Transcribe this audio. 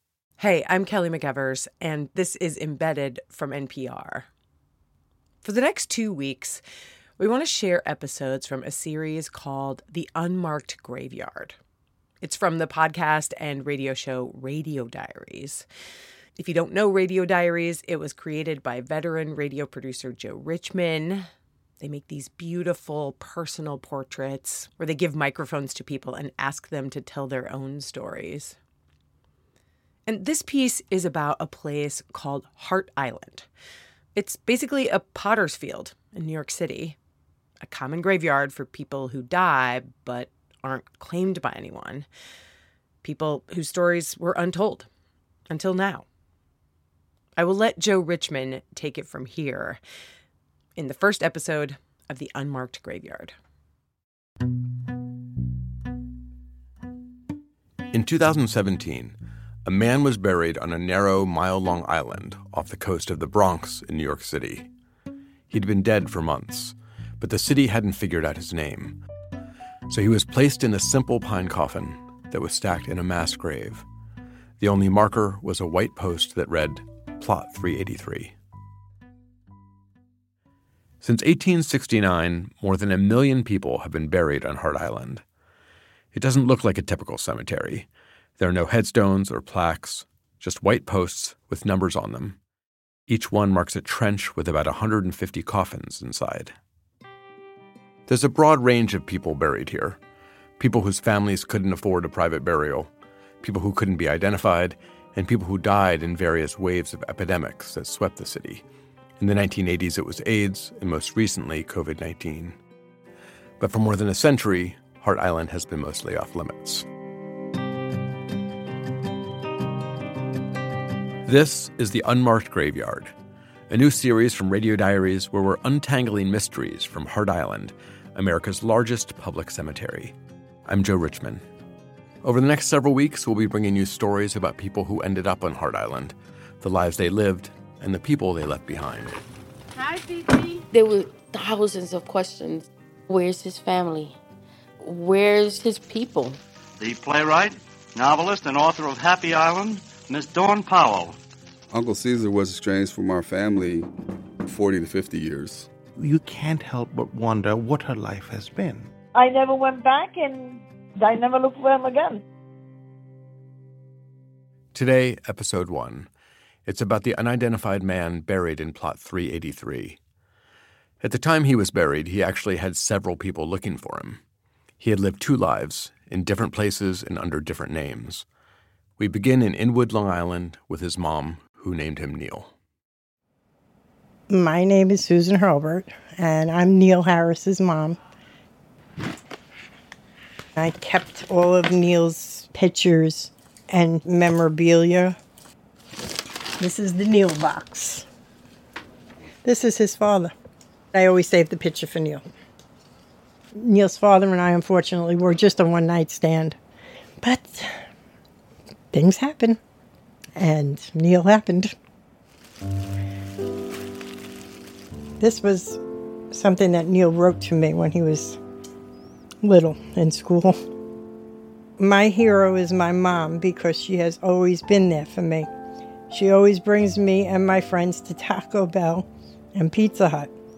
Hey, I'm Kelly McEvers, and this is Embedded from NPR. For the next two weeks, we want to share episodes from a series called The Unmarked Graveyard. It's from the podcast and radio show Radio Diaries. If you don't know Radio Diaries, it was created by veteran radio producer Joe Richman. They make these beautiful personal portraits where they give microphones to people and ask them to tell their own stories. And this piece is about a place called Hart Island. It's basically a potter's field in New York City, a common graveyard for people who die but aren't claimed by anyone, people whose stories were untold until now. I will let Joe Richman take it from here in the first episode of The Unmarked Graveyard. In 2017, a man was buried on a narrow, mile long island off the coast of the Bronx in New York City. He'd been dead for months, but the city hadn't figured out his name. So he was placed in a simple pine coffin that was stacked in a mass grave. The only marker was a white post that read, Plot 383. Since 1869, more than a million people have been buried on Hart Island. It doesn't look like a typical cemetery. There are no headstones or plaques, just white posts with numbers on them. Each one marks a trench with about 150 coffins inside. There's a broad range of people buried here people whose families couldn't afford a private burial, people who couldn't be identified, and people who died in various waves of epidemics that swept the city. In the 1980s, it was AIDS, and most recently, COVID 19. But for more than a century, Hart Island has been mostly off limits. This is The Unmarked Graveyard, a new series from Radio Diaries where we're untangling mysteries from Hart Island America's largest public cemetery. I'm Joe Richman. Over the next several weeks, we'll be bringing you stories about people who ended up on Hart Island, the lives they lived, and the people they left behind. Hi, Fifi. There were thousands of questions. Where's his family? Where's his people? The playwright, novelist, and author of Happy Island, Miss Dawn Powell. Uncle Caesar was estranged from our family 40 to 50 years you can't help but wonder what her life has been. I never went back and I never looked for him again. Today, episode one. It's about the unidentified man buried in plot 383. At the time he was buried, he actually had several people looking for him. He had lived two lives, in different places and under different names. We begin in Inwood, Long Island, with his mom, who named him Neil. My name is Susan Hurlbert, and I'm Neil Harris's mom. I kept all of Neil's pictures and memorabilia. This is the Neil box. This is his father. I always save the picture for Neil. Neil's father and I, unfortunately, were just a one night stand. But things happen, and Neil happened. This was something that Neil wrote to me when he was little in school. My hero is my mom because she has always been there for me. She always brings me and my friends to Taco Bell and Pizza Hut.